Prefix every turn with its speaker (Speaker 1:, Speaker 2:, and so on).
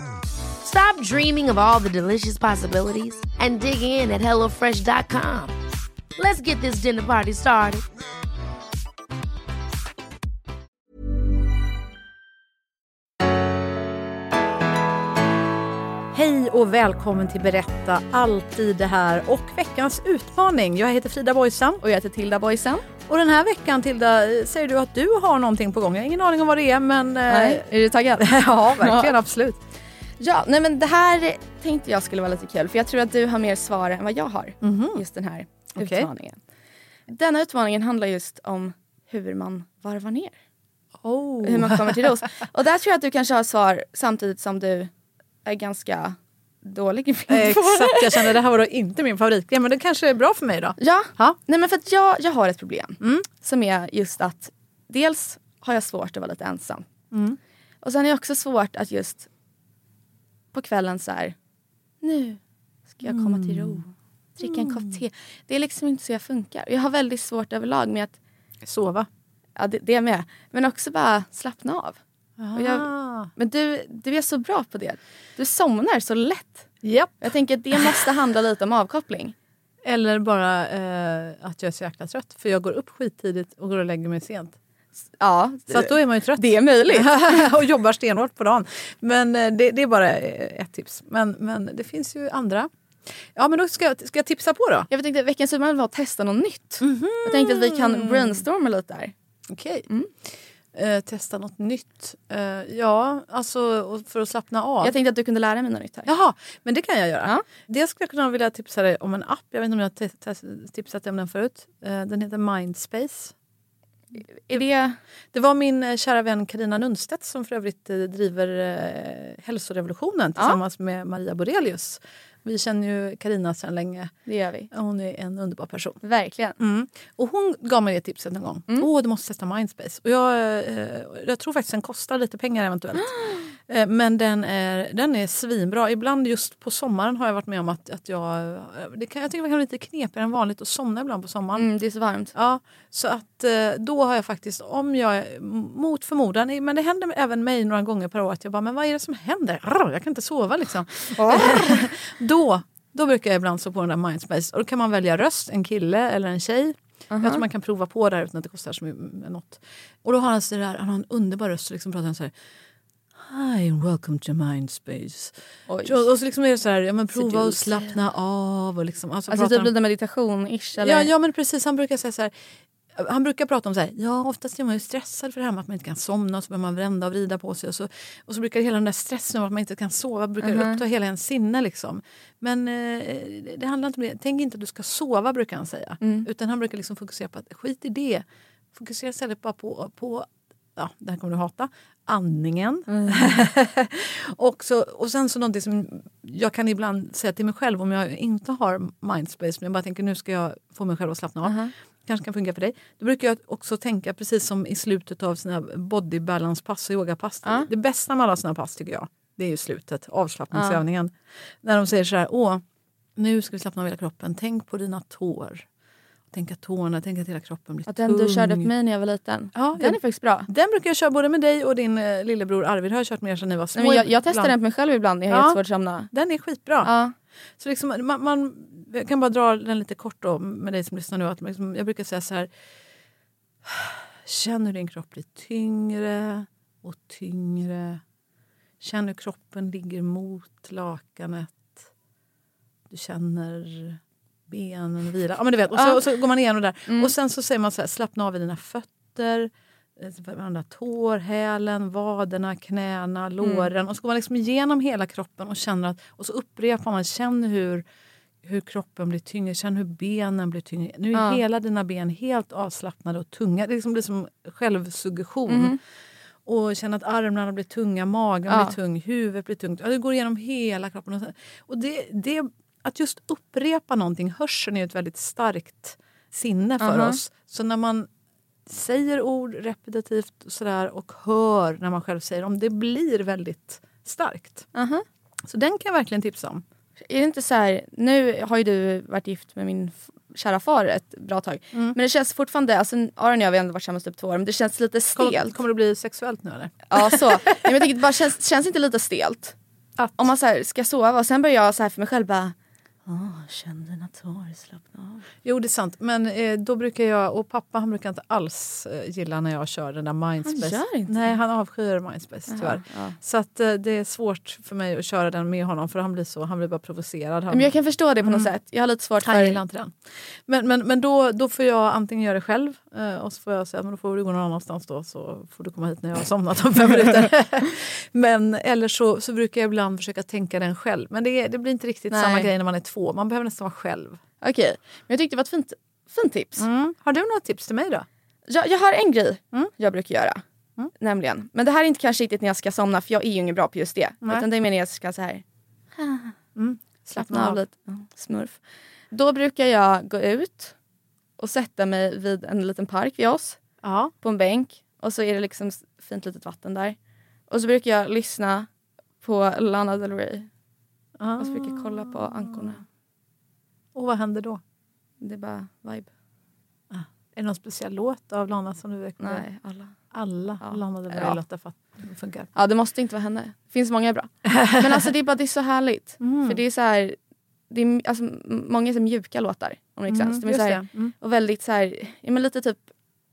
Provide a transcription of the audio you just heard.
Speaker 1: Stop dreaming of all the delicious possibilities and dig in at HelloFresh.com. Let's get this dinner party started.
Speaker 2: Och välkommen till Berätta alltid det här och veckans utmaning. Jag heter Frida Boysan.
Speaker 3: Och jag heter Tilda Boysen.
Speaker 2: Och den här veckan Tilda säger du att du har någonting på gång. Jag har ingen aning om vad det är men...
Speaker 3: Nej, är du taggad?
Speaker 2: ja, verkligen. Absolut.
Speaker 3: Ja, nej men det här tänkte jag skulle vara lite kul för jag tror att du har mer svar än vad jag har. Just den här
Speaker 2: Okej.
Speaker 3: utmaningen. Denna utmaningen handlar just om hur man varvar ner.
Speaker 2: Oh.
Speaker 3: Hur man kommer till ros. Och där tror jag att du kanske har svar samtidigt som du är ganska dålig i på det.
Speaker 2: Exakt, jag känner det här var då inte min favoritgrej men det kanske är bra för mig då.
Speaker 3: Ja,
Speaker 2: Ja.
Speaker 3: nej men för att jag, jag har ett problem. Som är just att dels har jag svårt att vara lite ensam. Och sen är det också svårt att just på kvällen så här, nu ska jag komma till ro. Dricka en kopp te. Det är liksom inte så jag funkar. Jag har väldigt svårt överlag med att,
Speaker 2: Sova.
Speaker 3: ja det, det är med, men också bara slappna av. Jag, men du, du är så bra på det. Du somnar så lätt.
Speaker 2: Japp.
Speaker 3: Jag tänker att det måste handla lite om avkoppling.
Speaker 2: Eller bara eh, att jag är så jäkla trött för jag går upp skittidigt och går och lägger mig sent.
Speaker 3: Ja,
Speaker 2: Så då är man ju trött.
Speaker 3: det är möjligt.
Speaker 2: och jobbar stenhårt på dagen. Men eh, det, det är bara eh, ett tips. Men, men det finns ju andra. Ja men då ska jag, ska jag tipsa på då?
Speaker 3: Jag tänkte veckans utmaning var att testa något nytt. Jag tänkte att vi kan brainstorma lite där.
Speaker 2: Okej. Eh, testa något nytt. Eh, ja, alltså för att slappna av.
Speaker 3: Jag tänkte att du kunde lära mig något nytt här.
Speaker 2: Jaha, men det kan jag göra.
Speaker 3: Ja.
Speaker 2: Dels skulle jag kunna vilja tipsa dig om en app. Jag vet inte om jag har tipsat dig om den förut. Eh, den heter Mindspace.
Speaker 3: Är det...
Speaker 2: Det var min eh, kära vän Karina Nunstedt som för övrigt eh, driver eh, Hälsorevolutionen tillsammans med Maria Borelius. Vi känner ju Karina sedan länge.
Speaker 3: Det gör vi.
Speaker 2: Hon är en underbar person.
Speaker 3: Verkligen.
Speaker 2: Mm. Och hon gav mig det tipset en gång. Åh, du måste testa Mindspace. Och jag, eh, jag tror faktiskt den kostar lite pengar eventuellt. men den är, den är svinbra. Ibland just på sommaren har jag varit med om att, att jag... Det kan, jag tycker det kan vara lite knepigare än vanligt att somna ibland på sommaren.
Speaker 3: Mm, det är så varmt.
Speaker 2: Ja, så att eh, då har jag faktiskt, om jag mot förmodan, men det händer även mig några gånger per år att jag bara, men vad är det som händer? Jag kan inte sova liksom. då, då brukar jag ibland stå på den där Mindspace och då kan man välja röst, en kille eller en tjej. Jag tror man kan prova på där utan att det kostar så mycket. Något. Och då har han, så där, han har en underbar röst och liksom pratar så här Hi and welcome to Mindspace. Och, så liksom är det så här, ja, men prova att slappna av. Och liksom, alltså
Speaker 3: Alltså typ lite meditation-ish eller?
Speaker 2: Ja, ja men precis. Han brukar säga så här. Han brukar prata om så här, ja oftast är man ju stressad för det här med att man inte kan somna och så börjar man vända och vrida på sig och så, och så brukar hela den där stressen av att man inte kan sova brukar uppta hela ens sinne liksom. Men eh, det handlar inte om det. Tänk inte att du ska sova brukar han säga. Utan han brukar liksom fokusera på att skit i det. Fokusera istället bara på, på ja, det här kommer du hata, andningen. och, så, och sen så någonting som jag kan ibland säga till mig själv om jag inte har mindspace men jag bara tänker nu ska jag få mig själv att slappna av. Kanske kan funka för dig. Då brukar jag också tänka precis som i slutet av sina body balance-pass och yogapass. Det bästa med alla såna pass tycker jag, det är ju slutet, avslappningsövningen. När de säger så här, åh, nu ska vi slappna av hela kroppen, tänk på dina tår. Tänk att tårna, tänk att hela kroppen blir
Speaker 3: Att den du
Speaker 2: tung.
Speaker 3: körde på mig när jag var liten.
Speaker 2: Ja,
Speaker 3: den är faktiskt bra.
Speaker 2: Den brukar jag köra både med dig och din eh, lillebror Arvid har jag kört med sedan ni var små.
Speaker 3: Nej, men jag, jag testar den på mig själv ibland. Jag har
Speaker 2: Ja.
Speaker 3: jättesvårt att somna.
Speaker 2: Den är skitbra.
Speaker 3: Ja.
Speaker 2: Så liksom, man, man, jag kan bara dra den lite kort då med dig som lyssnar nu. Att liksom, jag brukar säga så här. Känn hur din kropp blir tyngre och tyngre. Känn hur kroppen ligger mot lakanet. Du känner benen vila. Ja, men du vet. Och, så, och så går man igenom det där. Och sen så säger man så här, slappna av i dina fötter. eh, varenda tår, hälen, vaderna, knäna, låren. Och så går man liksom igenom hela kroppen och känner att, och så upprepar man, känner hur, hur kroppen blir tyngre, känner hur benen blir tyngre. Nu är
Speaker 3: Ja.
Speaker 2: hela dina ben helt avslappnade och tunga. Det liksom blir som självsuggestion. Och känna att armarna blir tunga, magen
Speaker 3: Ja.
Speaker 2: blir tung, huvudet blir tungt. Ja, det går igenom hela kroppen. Och, och det, det, att just upprepa någonting, hörseln är ett väldigt starkt sinne för
Speaker 3: Aha.
Speaker 2: oss. Så när man säger ord repetitivt och, sådär, och hör när man själv säger dem, det blir väldigt starkt.
Speaker 3: Aha.
Speaker 2: Så den kan jag verkligen tipsa om.
Speaker 3: Är det inte så här, nu har ju du varit gift med min kära far ett bra tag.
Speaker 2: Mm.
Speaker 3: Men det känns fortfarande, alltså Aron och jag har ändå varit tillsammans typ två år, men det känns lite
Speaker 2: Kommer,
Speaker 3: stelt.
Speaker 2: kommer det bli sexuellt nu eller?
Speaker 3: Ja så. Nej, men jag tänker, det bara känns, känns inte lite stelt?
Speaker 2: Att,
Speaker 3: Om man så här, ska sova och sen börjar jag så här för mig själv bara Åh, känn dina tår, slappna av.
Speaker 2: Jo, det är sant. Men eh, då brukar jag, och pappa han brukar inte alls eh, gilla när jag kör den där Mindspace.
Speaker 3: gör inte
Speaker 2: Nej, han avskyr Mindspace tyvärr.
Speaker 3: Ja.
Speaker 2: Så att, eh, det är svårt för mig att köra den med honom för han blir, så, han blir bara provocerad. Han,
Speaker 3: Men jag kan förstå det på något sätt. Jag har lite svårt
Speaker 2: Mm. han
Speaker 3: för...
Speaker 2: gillar inte den. Men, men, men då, då får jag antingen göra det själv eh, och så får jag säga men då får du gå någon annanstans då så får du komma hit när jag har somnat om fem minuter. men eller så, så brukar jag ibland försöka tänka den själv. Men det, det blir inte riktigt
Speaker 3: Nej.
Speaker 2: samma grej när man är två. Man behöver nästan vara själv.
Speaker 3: Okej, men jag tyckte det var ett fint, fint tips.
Speaker 2: Mm. Har du något tips till mig då?
Speaker 3: Jag, jag har en grej
Speaker 2: Mm.
Speaker 3: jag brukker göra. Nämligen, men det här är inte kanske riktigt när jag ska somna för jag är ju ingen bra på just det.
Speaker 2: Nej.
Speaker 3: Utan det är mer när jag ska så här
Speaker 2: Mm.
Speaker 3: slappna av lite. Smurf. Då brukar jag gå ut och sätta mig vid en liten park vid oss.
Speaker 2: Ja.
Speaker 3: på en bänk och så är det liksom fint litet vatten där. Och så brukar jag lyssna på Lana Del Rey och så brukar jag kolla på ankorna.
Speaker 2: Och vad händer då?
Speaker 3: Det är bara vibe.
Speaker 2: Är det någon speciell låt av Lana som du rekommenderar?
Speaker 3: Nej, alla.
Speaker 2: Alla
Speaker 3: Ja.
Speaker 2: Lana Del
Speaker 3: Ja.
Speaker 2: För att det funkar.
Speaker 3: Ja, det måste inte vara henne. Det finns många bra. Men alltså det är bara det är så härligt.
Speaker 2: Mm.
Speaker 3: För det är så här, det är alltså, många så här mjuka låtar om det sense. De är så här,
Speaker 2: det. Mm.
Speaker 3: Och väldigt så här, ja, men lite typ,